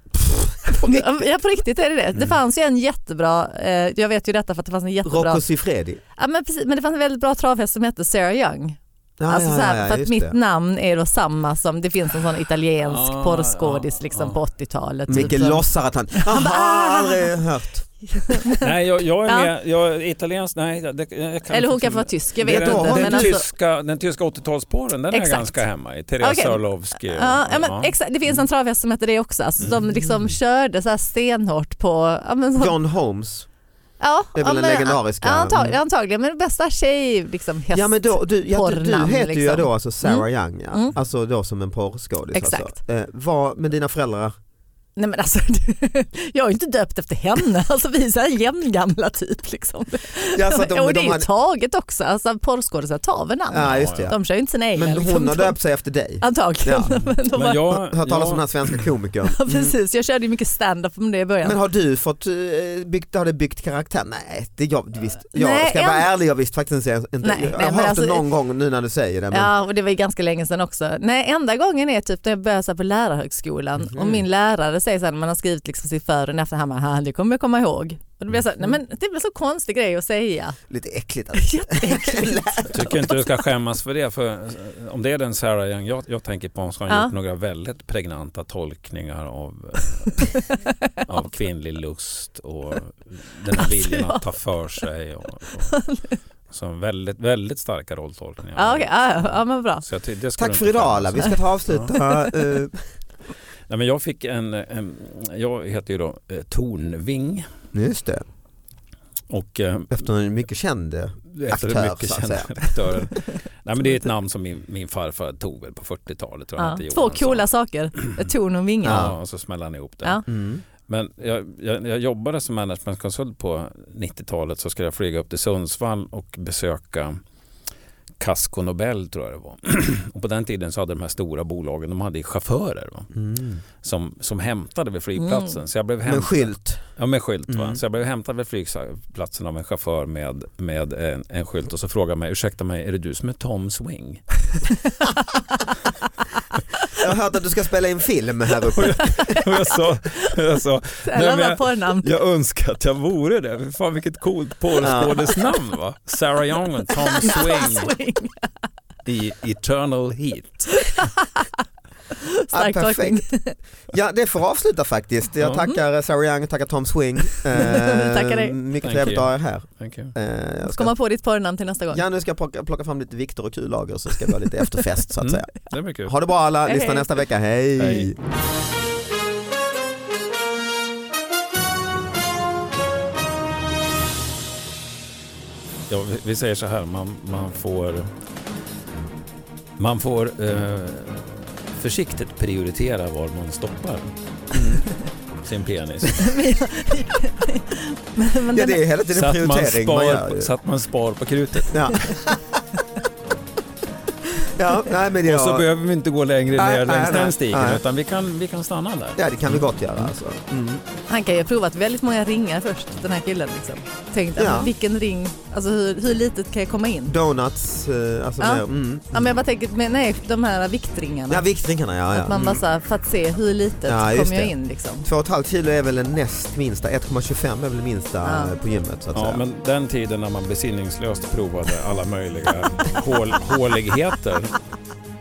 Ja, men- ja på riktigt är det det. Det fanns ju en jättebra, eh, jag vet ju detta för att det fanns en jättebra, Rocco Siffredi. ja, men, precis, men det fanns en väldigt bra travhäst som hette Sarah Young Ja, alltså ja, så här, ja, ja, för att just mitt det. namn är då samma som, det finns en sån italiensk Ah, porrskådis ah, liksom ah. på 80-talet. Micke som- låtsar att han, aha, Typ. ah. aldrig hört. Nej, jag, jag är Ja. med. Jag, är italiensk, nej. Det, det- jag kan Eller hon kan faktiskt- få vara tysk, jag Det är vet den, inte. har Den, Men alltså, tyska, den tyska 80-talsporren, den är Exakt. ganska hemma i. Therese Okej. Orlovsky. ja, ja, men Ja. Exakt, det Mm. finns en travhäst som heter det också, alltså, som liksom körde så här stenhårt på, ja, men, så, John Holmes. Ja, Det är väl ja, den men- legendariska- Mm. ja, Antagligen, antagligen, men bästa tjej, liksom häst. Ja men då, du, ja, du, du porrnamn, heter ju liksom. då alltså Sarah Young ja. Mm. Alltså då som en porrskådis. Exakt. Alltså. Eh, vad, men dina föräldrar, Nej men alltså, jag är ju inte döpt efter henne, alltså vi är så här jämngamla typ. Liksom. Ja, så att Alltså, de- och det de är ju hade- taget också, alltså porrskådisar tar väl namn? ja just det. Ja. De kör ju inte sina egna. Men liksom. hon har De- döpt sig efter dig. Antagligen. Ja. Men de Men bara, jag, Hört talas om den jag, här svenska komikern. ja, precis, jag körde ju mycket stand-up om det i början. Men har du fått, eh, byggt, har det byggt karaktär? Nej, det jag, visst, jag Nej, ska vara än- ärlig, jag visste faktiskt inte. inte. Nej, jag nej, har men hört alltså- det någon gång nu när du säger det. Men, Ja och det var ju ganska länge sedan också. Nej enda gången är typ när jag började så här på lärarhögskolan och min lärare säger så här när man har skrivit liksom sitt för och efter han bara, "Ha, det kommer jag komma ihåg. Och det blir så här, nej men det blir så konstig grej att säga. Lite äckligt. Alltså. tycker inte du ska skämmas för det. För eh, om det är den Sarah Young jag, jag tänker på så har han Ja. gjort några väldigt pregnanta tolkningar av, eh, av kvinnlig lust och den här Alltså, viljan att ta för sig. Och, och, så väldigt, väldigt starka rolltolkningar. Ja, okej, ja, ja, ja men bra. Så jag ty- det ska du Tack inte för idag skämmas alla, för. vi ska ta avsluta. eh, Nej, men jag fick en, en, jag heter ju då eh, Tornving just det, och eh, efter en mycket känd. eh, Aktör, efter den så mycket att kända säga. aktören. Nej men det är ett namn som min, min farfar tog väl på 40-talet. tror jag Ja. han hette, Två Johansson. coola saker, Ett torn och vingar. Ja, och så smällde han ihop det. Ja. Mm. Men jag, jag, jag jobbade som managementkonsult på 90-talet så skulle jag flyga upp till Sundsvall och besöka Casco Nobel tror jag det var. och på den tiden så hade de här stora bolagen, de hade ju chaufförer va? Mm. Som, som hämtade vid flygplatsen. Så jag blev Men hämtad. skylt. Ja, med skylt. Mm. Va? Så jag blev hämtad vid flygplatsen av en chaufför med, med en, en skylt och så frågade mig, ursäkta mig, är det du som är Tom Swing? Jag har hört att du ska spela in film här uppe. och jag sa, jag sa Eller men bara jag- porrnamn. jag önskar att jag vore det. Fy Fan vilket coolt porrskådisnamn va? Sarah Young och Tom Swing Swing. i Eternal Heat. Ja, Stark tolkning. perfekt. Ja, det får avsluta faktiskt. Jag Ja. tackar eh, Sarah Young, tackar Tom Swing. Eh, Tackar dig. Mycket Thank trevligt att you. ha er här. Thank you. Eh, jag Ska... ska- Komma på ditt porrnamn till nästa gång. Ja nu ska jag plocka, plocka fram lite Viktor och Q-lager så ska vi ha lite efterfest så att Mm. säga. Det blir kul. Ha det bra alla, Hej, lyssna hej. nästa vecka, hej! Hej. Ja, vi- vi säger så här, man, man får, man får eh, försiktigt prioritera var man stoppar sin penis. Men, men Ja den, det är hela tiden Så att, man prioritering man spar, gör ju. så att man spar på krutet. Ja. ja, nej men Och så jag, behöver vi inte gå längre Nej, ner nej, längs den nej, nej. stigen utan vi kan, vi kan stanna där. ja det kan vi gott göra alltså. Mm. Han kan ju ha provat väldigt många ringar först, den här killen. Liksom. Tänkt, Ja. alltså, vilken ring, alltså, hur, hur litet kan jag komma in? Donuts, eh, alltså Ja. mer, mm. Ja, men jag bara tänker, men nej, de här viktringarna. Ja viktringarna ja. Att ja. man bara Mm. så här, för att se hur litet Ja, just kommer jag det. in liksom. Två och ett halvt kilo är väl den näst minsta, 1,25 är väl det minsta Ja. eh, på gymmet så att Ja, säga. men den tiden när man besinningslöst provade alla möjliga hål, håligheter